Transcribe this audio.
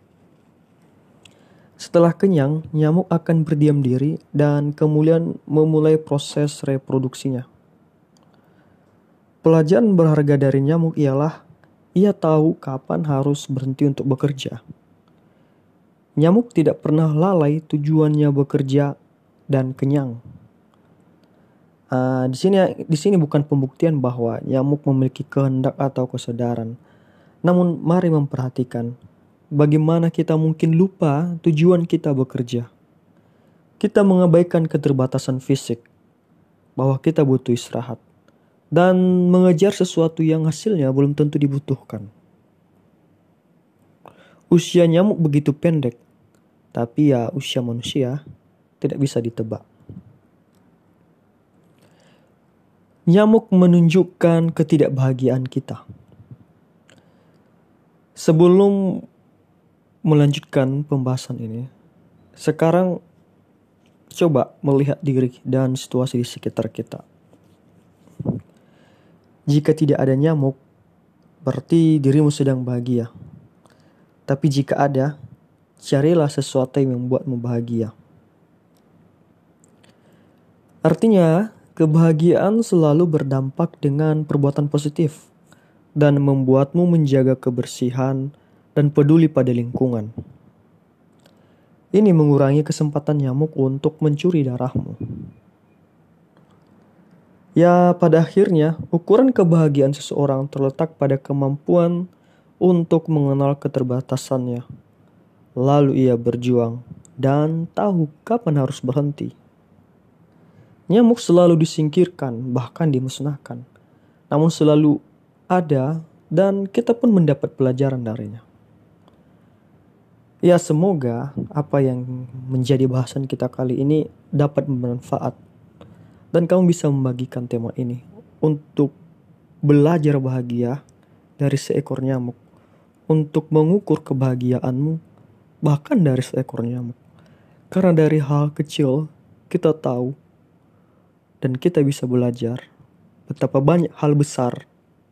Setelah kenyang, nyamuk akan berdiam diri dan kemudian memulai proses reproduksinya. Pelajaran berharga dari nyamuk ialah ia tahu kapan harus berhenti untuk bekerja. Nyamuk tidak pernah lalai tujuannya bekerja dan kenyang. Uh, di sini di sini bukan pembuktian bahwa nyamuk memiliki kehendak atau kesadaran. Namun mari memperhatikan bagaimana kita mungkin lupa tujuan kita bekerja. Kita mengabaikan keterbatasan fisik bahwa kita butuh istirahat dan mengejar sesuatu yang hasilnya belum tentu dibutuhkan. Usia nyamuk begitu pendek, tapi ya usia manusia tidak bisa ditebak. Nyamuk menunjukkan ketidakbahagiaan kita. Sebelum melanjutkan pembahasan ini, sekarang coba melihat diri dan situasi di sekitar kita. Jika tidak ada nyamuk, berarti dirimu sedang bahagia. Tapi jika ada, carilah sesuatu yang membuatmu bahagia. Artinya, kebahagiaan selalu berdampak dengan perbuatan positif dan membuatmu menjaga kebersihan dan peduli pada lingkungan. Ini mengurangi kesempatan nyamuk untuk mencuri darahmu. Ya, pada akhirnya, ukuran kebahagiaan seseorang terletak pada kemampuan untuk mengenal keterbatasannya. Lalu ia berjuang dan tahu kapan harus berhenti. Nyamuk selalu disingkirkan, bahkan dimusnahkan. Namun selalu ada dan kita pun mendapat pelajaran darinya. Ya semoga apa yang menjadi bahasan kita kali ini dapat bermanfaat dan kamu bisa membagikan tema ini untuk belajar bahagia dari seekor nyamuk. Untuk mengukur kebahagiaanmu bahkan dari seekor nyamuk. Karena dari hal kecil kita tahu dan kita bisa belajar betapa banyak hal besar